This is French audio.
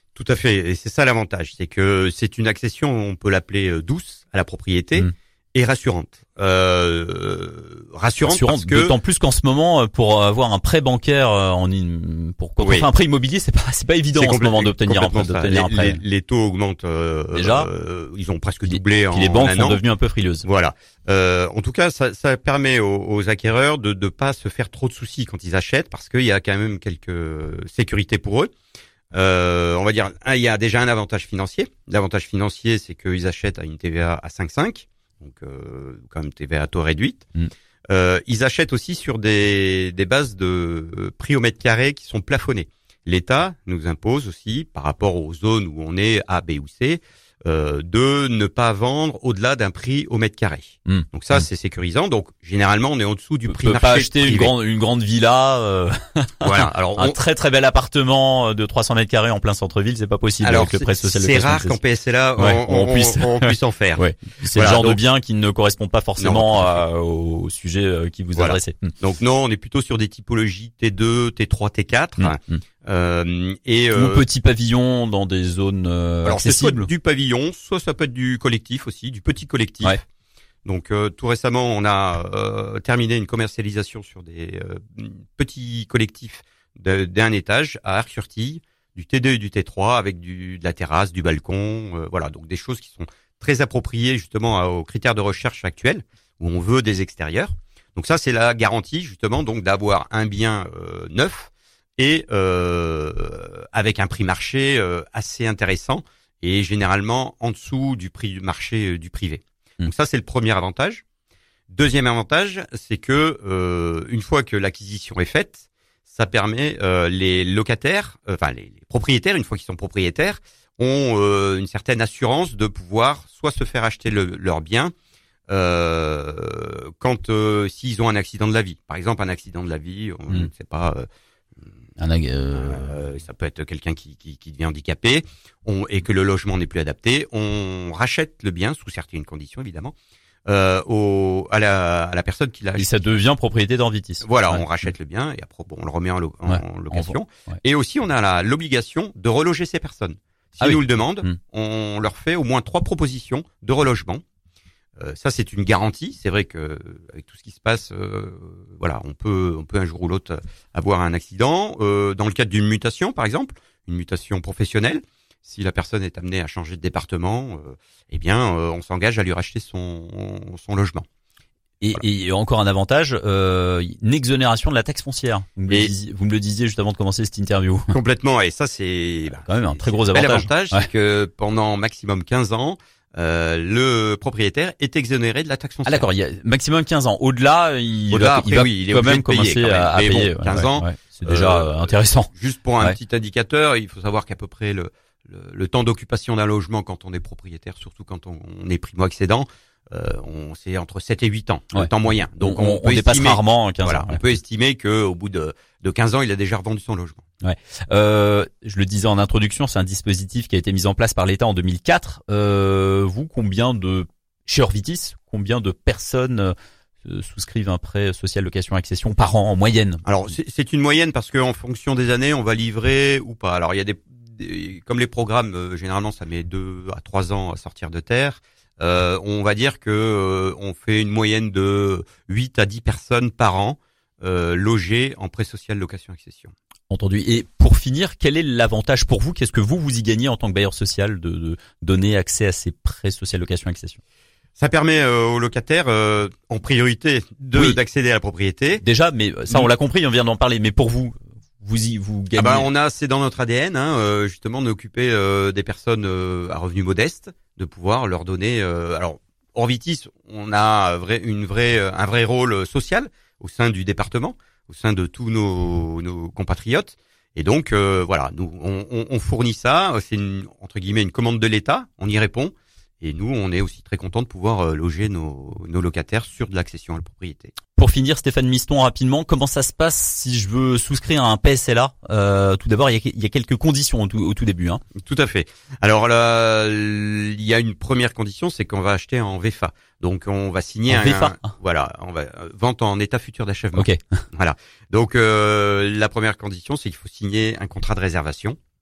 Tout à fait, et c'est ça l'avantage, c'est que c'est une accession, on peut l'appeler euh, douce à la propriété Mm. et rassurante. Euh, rassurante, Assurant, parce que d'autant plus qu'en ce moment, euh, pour avoir un prêt bancaire euh, en in- pour Oui. fait un prêt immobilier, c'est pas c'est pas évident en ce moment d'obtenir un prêt. d'obtenir un Les, prêt. les- les taux augmentent euh, Déjà. euh, ils ont presque doublé en Puis les banques un sont an. devenues un peu frileuses. Voilà. Euh, en tout cas, ça, ça permet aux, aux acquéreurs de ne pas se faire trop de soucis quand ils achètent, parce qu'il y a quand même quelques sécurités pour eux. Euh, on va dire, il y a déjà un avantage financier. L'avantage financier, c'est qu'ils achètent à une TVA à 5,5, donc euh, quand même TVA à taux réduite. Mm. Euh, ils achètent aussi sur des, des bases de euh, prix au mètre carré qui sont plafonnés. L'État nous impose aussi, par rapport aux zones où on est A, B ou C, euh, de ne pas vendre au-delà d'un prix au mètre carré. Mm. Donc ça, Mm. c'est sécurisant. Donc généralement, on est en dessous du On prix peut marché pas acheter une grande une grande villa. euh, Voilà. Alors, un on- très très bel appartement de 300 mètres carrés en plein centre-ville, c'est pas possible alors c'est rare qu'en. PSLA on, Ouais, on- on puisse. on puisse en faire. Ouais. C'est Voilà, le genre de bien qui ne correspond pas forcément Non, à- au sujet euh, qui vous Voilà. adressez. Hmm. Donc non, on est plutôt sur des typologies T2, T3, T4. Hmm, hmm. Euh, et Ou euh, petit pavillon dans des zones euh, alors c'est soit accessibles. du pavillon, soit ça peut être du collectif aussi, du petit collectif. Ouais. Donc euh, tout récemment, on a euh, terminé une commercialisation sur des euh, petits collectifs d'un étage à Arc-sur-Tille, du T2 et du T3 avec du, de la terrasse, du balcon, euh, voilà, donc des choses qui sont très appropriées justement aux critères de recherche actuels où on veut des extérieurs. Donc ça, c'est la garantie justement donc d'avoir un bien euh, neuf et euh, avec un prix marché euh, assez intéressant et généralement en dessous du prix du marché euh, du privé. Mm. Donc ça, c'est le premier avantage. Deuxième avantage, c'est que euh, une fois que l'acquisition est faite, ça permet euh, les locataires, euh, enfin les, les propriétaires, une fois qu'ils sont propriétaires, ont euh, une certaine assurance de pouvoir soit se faire acheter le- leur bien euh, quand euh, s'ils ont un accident de la vie. Par exemple, un accident de la vie, on Mm. ne sait pas. Un ag- euh, euh, ça peut être quelqu'un qui, qui, qui devient handicapé on, et que le logement n'est plus adapté. On rachète le bien sous certaines conditions, évidemment, euh, au, à, la, à la personne qui l'a et ça devient propriété d'Orvitis. voilà, Ouais. on rachète le bien et après bon, on le remet en, lo- en Ouais, location. ouais. Et aussi, on a la- l'obligation de reloger ces personnes. Si Ah oui. nous le demandent, Hmm. on leur fait au moins trois propositions de relogement. Euh, ça, c'est une garantie. C'est vrai que avec tout ce qui se passe, euh, voilà, on peut, on peut un jour ou l'autre avoir un accident. Euh, dans le cadre d'une mutation, par exemple, une mutation professionnelle, si la personne est amenée à changer de département, euh, eh bien, euh, on s'engage à lui racheter son, son logement. Et, et encore un avantage, euh, une exonération de la taxe foncière. Vous me, disiez, vous me le disiez juste avant de commencer cette interview. Complètement. Et ça, c'est bah, Quand même un très gros avantage. avantage, Ouais. c'est que pendant maximum 15 ans, euh, le propriétaire est exonéré de la taxe Ah foncière. d'accord, il y a maximum 15 ans. Au-delà, il Au-delà, va, après, il va oui, il est quand même commencer quand même. à, bon, payer. ouais, 15 ouais, ans, ouais. c'est déjà Euh, intéressant. Juste pour un Ouais. petit indicateur, il faut savoir qu'à peu près le, le, le temps d'occupation d'un logement quand on est propriétaire, surtout quand on, on est primo-accédant, euh, on c'est entre 7 et 8 ans, le temps moyen. Donc on, on, on peut dépasse estimer, rarement 15 voilà, ans. on peut estimer que au bout de, de 15 ans, il a déjà revendu son logement. Euh, je le disais en introduction, c'est un dispositif qui a été mis en place par l'État en 2004. Euh, vous, combien de chez Orvitis, combien de personnes euh, souscrivent un prêt social location accession par an en moyenne? Alors c'est une moyenne parce qu'en fonction des années, on va livrer ou pas. Alors il y a des, comme les programmes euh, généralement ça met deux à trois ans à sortir de terre. Euh, on va dire que on fait une moyenne de 8 à 10 personnes par an logées en prêt social location accession. Entendu. Et pour finir, quel est l'avantage pour vous? Qu'est-ce que vous vous y gagnez en tant que bailleur social de, de donner accès à ces prêts social location accession? Ça permet euh, aux locataires euh, en priorité de Oui. d'accéder à la propriété. Déjà, mais ça on l'a compris, on vient d'en parler. Mais pour vous, vous y vous Ah gagnez. bah, on a c'est dans notre ADN hein, euh, justement d'occuper euh, des personnes euh, à revenus modestes, de pouvoir leur donner. euh, alors Orvitis, on a vrai, une vraie, un vrai rôle social au sein du département, au sein de tous nos, nos compatriotes. Et donc euh, voilà, nous on, on- fournit ça. C'est entre guillemets une commande de l'État. On y répond. Et nous, on est aussi très content de pouvoir euh, loger nos, nos locataires sur de l'accession à la propriété. Pour finir, Stéphane Miston, rapidement, comment ça se passe si je veux souscrire à un PSLA euh, Tout d'abord, il y a, il y a quelques conditions au tout, au tout début. Hein. Tout à fait. Alors là, il y a une première condition, c'est qu'on va acheter en VFA. Donc on va signer En un, VFA. voilà, on va euh, vente en état futur d'achèvement. Ok. Donc euh, la première condition, c'est qu'il faut signer un contrat de réservation.